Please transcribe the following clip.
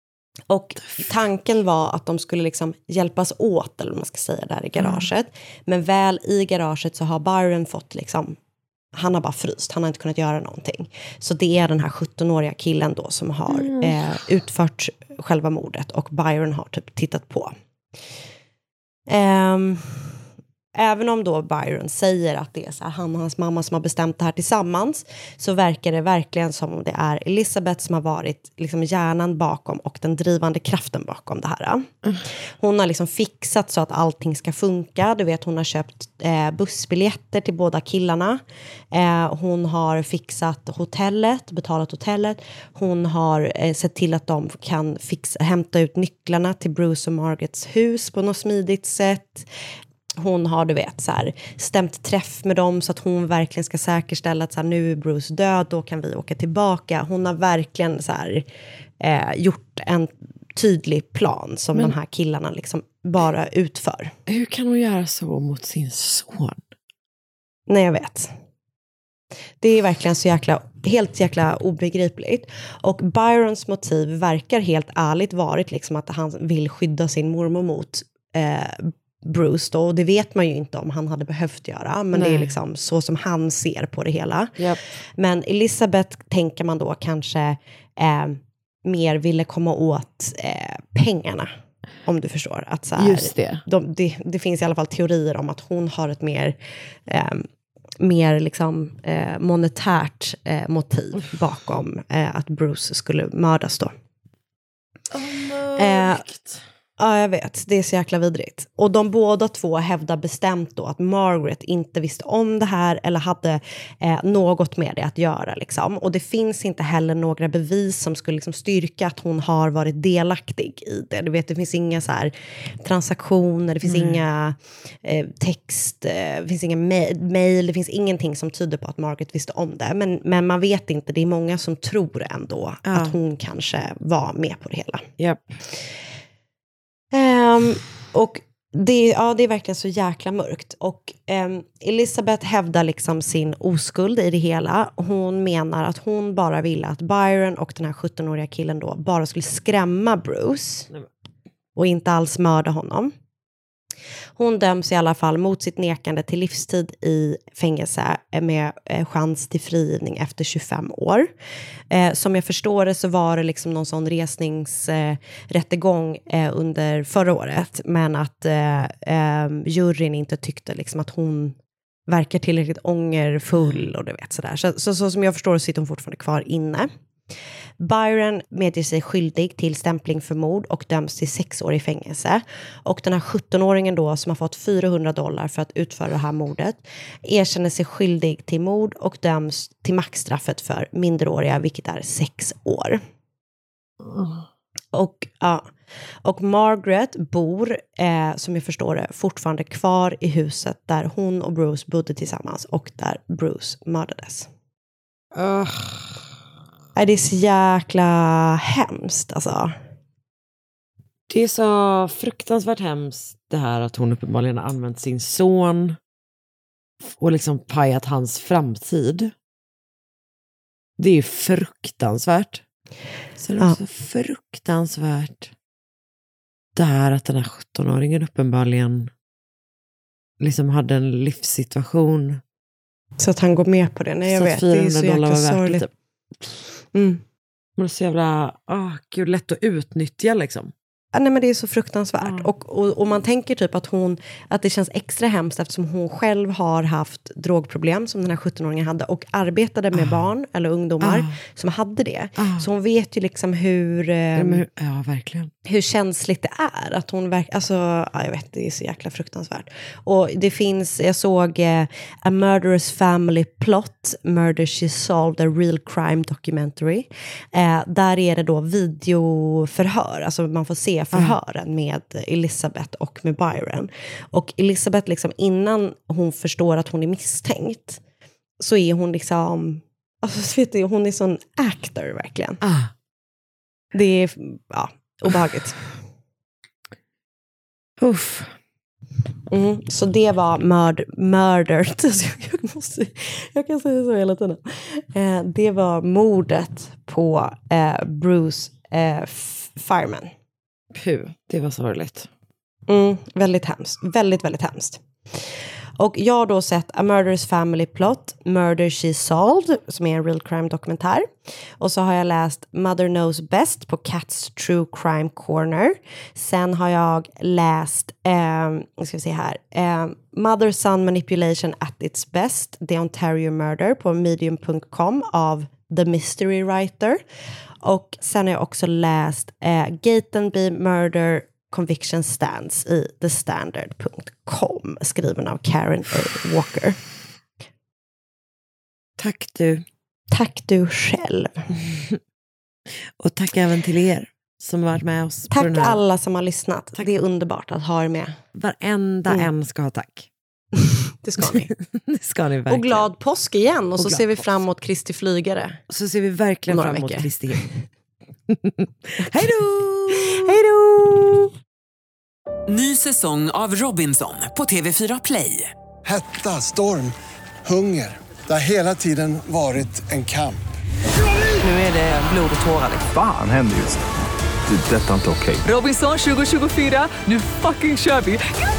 Och tanken var att de skulle liksom hjälpas åt, eller vad man ska säga, där i garaget. Men väl i garaget så har Byron fått liksom han har bara fryst, han har inte kunnat göra någonting. Så det är den här 17-åriga killen då som har Mm. eh, utfört själva mordet och Byron har typ tittat på. Ehm, även om då Byron säger att det är så här, han och hans mamma som har bestämt det här tillsammans så verkar det verkligen som om det är Elisabeth som har varit liksom hjärnan bakom och den drivande kraften bakom det här. Hon har liksom fixat så att allting ska funka. Du vet, hon har köpt eh, bussbiljetter till båda killarna. Eh, hon har fixat hotellet, betalat hotellet. Hon har eh, sett till att de kan fixa, hämta ut nycklarna till Bruce och Margarets hus på något smidigt sätt. Hon har du vet, så här, stämt träff med dem så att hon verkligen ska säkerställa att så här, nu är Bruce död, då kan vi åka tillbaka. Hon har verkligen så här, eh, gjort en tydlig plan som Men- de här killarna liksom bara utför. Hur kan hon göra så mot sin son? Nej, jag vet. Det är verkligen så jäkla, helt jäkla obegripligt. Och Byrons motiv verkar helt ärligt varit liksom att han vill skydda sin mormor mot eh, Bruce då. Och det vet man ju inte om han hade behövt göra. Men det är Nej. liksom så som han ser på det hela. Men Elisabeth tänker man då kanske eh, mer ville komma åt eh, pengarna. Om du förstår. Att så här, Just det. De, det. Det finns i alla fall teorier om att hon har ett mer, eh, mer liksom, eh, monetärt eh, motiv bakom eh, att Bruce skulle mördas då. Eh, ja, jag vet. Det är så jäkla vidrigt. Och de båda två hävdar bestämt då att Margaret inte visste om det här eller hade eh, något med det att göra. Liksom. Och det finns inte heller några bevis som skulle liksom, styrka att hon har varit delaktig i det. Du vet, det finns inga så här, transaktioner, det finns Nej. inga eh, text, eh, det finns inga mail, det finns ingenting som tyder på att Margaret visste om det. Men, men man vet inte, det är många som tror ändå Ja. att hon kanske var med på det hela. Japp. Ehm, och det, ja, det är verkligen så jäkla mörkt. Och ehm, Elisabeth hävdar liksom sin oskuld i det hela. Hon menar att hon bara ville att Byron och den här 17-åriga killen då bara skulle skrämma Bruce. Och inte alls mörda honom. Hon döms i alla fall mot sitt nekande till livstid i fängelse med eh, chans till frigivning efter 25 år. Eh, som jag förstår det så var det liksom någon sån resningsrättegång eh, eh, under förra året, men att eh, ehm, juryn inte tyckte liksom att hon verkar tillräckligt ångerfull och du vet sådär. Så, så, så som jag förstår det sitter hon fortfarande kvar inne. Byron medger sig skyldig till stämpling för mord och döms till sex år i fängelse. Och den här 17-åringen då som har fått 400 dollar för att utföra det här mordet erkänner sig skyldig till mord och döms till maxstraffet för minderåriga, vilket är sex år. Och, ja. och Margaret bor, eh, som jag förstår det, fortfarande kvar i huset där hon och Bruce bodde tillsammans och där Bruce mördades. Nej, det är så jäkla hemskt alltså. Det är så fruktansvärt hemskt det här att hon uppenbarligen har använt sin son och liksom pajat hans framtid. Det är fruktansvärt. Sen är det Ja. också fruktansvärt det här att den här 17-åringen uppenbarligen liksom hade en livssituation. Så att han går med på det. Nej, jag så vet. Det är 400 så dollar jäkla var värt det. sorgligt. Typ. Mm. Det är så jävla, ah, gud, lätt att utnyttja liksom. Nej, men det är så fruktansvärt. Och, och, och man tänker typ att, hon, att det känns extra hemskt eftersom hon själv har haft drogproblem som den här 17-åringen hade och arbetade med barn eller ungdomar Ah. som hade det. Ah. Så hon vet ju liksom hur, eh, Ja, men hur- ja, verkligen. Hur känsligt det är. Att hon verk, alltså, ja, jag vet, det är så jäkla fruktansvärt. Och det finns, jag såg eh, A Murderous Family Plot, Murder She Solved, a Real Crime Documentary. Eh, där är det då videoförhör, alltså man får se förhören med Elizabeth och med Byron. Och Elizabeth, liksom, innan hon förstår att hon är misstänkt, så är hon liksom, alltså, vet du, hon är sån actor verkligen. Ah. Det är, ja, obehagligt. Uff. Mm, så det var murd murdered. Alltså, jag, måste, jag kan säga så hela tiden. Eh, det var mordet på eh, Bruce eh, Fireman. Puh, det var sorgligt. Mm, väldigt hemskt. Väldigt, väldigt hemskt. Och jag har då sett A Murderous Family Plot, Murder She Solved, som är en real crime dokumentär. Och så har jag läst Mother Knows Best på Cats True Crime Corner. Sen har jag läst, eh, nu ska vi se här, eh, Mother Son Manipulation at its Best, The Ontario Murder på medium.com av The Mystery Writer. Och sen har jag också läst eh, Gatenby Murder Conviction Stands i thestandard.com skriven av Karen A. Walker. Tack du. Tack du själv. Och tack även till er som varit med oss Tack alla som har lyssnat. Det är underbart att ha er med. Varenda Mm. en ska ha tack. Det ska ni. det ska ni verkligen. Och glad påsk igen. Och, Och så ser vi påsk. fram emot Kristi flygare. Och så ser vi verkligen fram emot. Kristi Hej då! Hej då! Ny säsong av Robinson på TV4 Play. Hetta, storm, hunger. Det har hela tiden varit en kamp. Nu är det blod och tårar. Fan händer just nu. Det. är Detta är inte okej. Robinson 2024, nu fucking kör vi!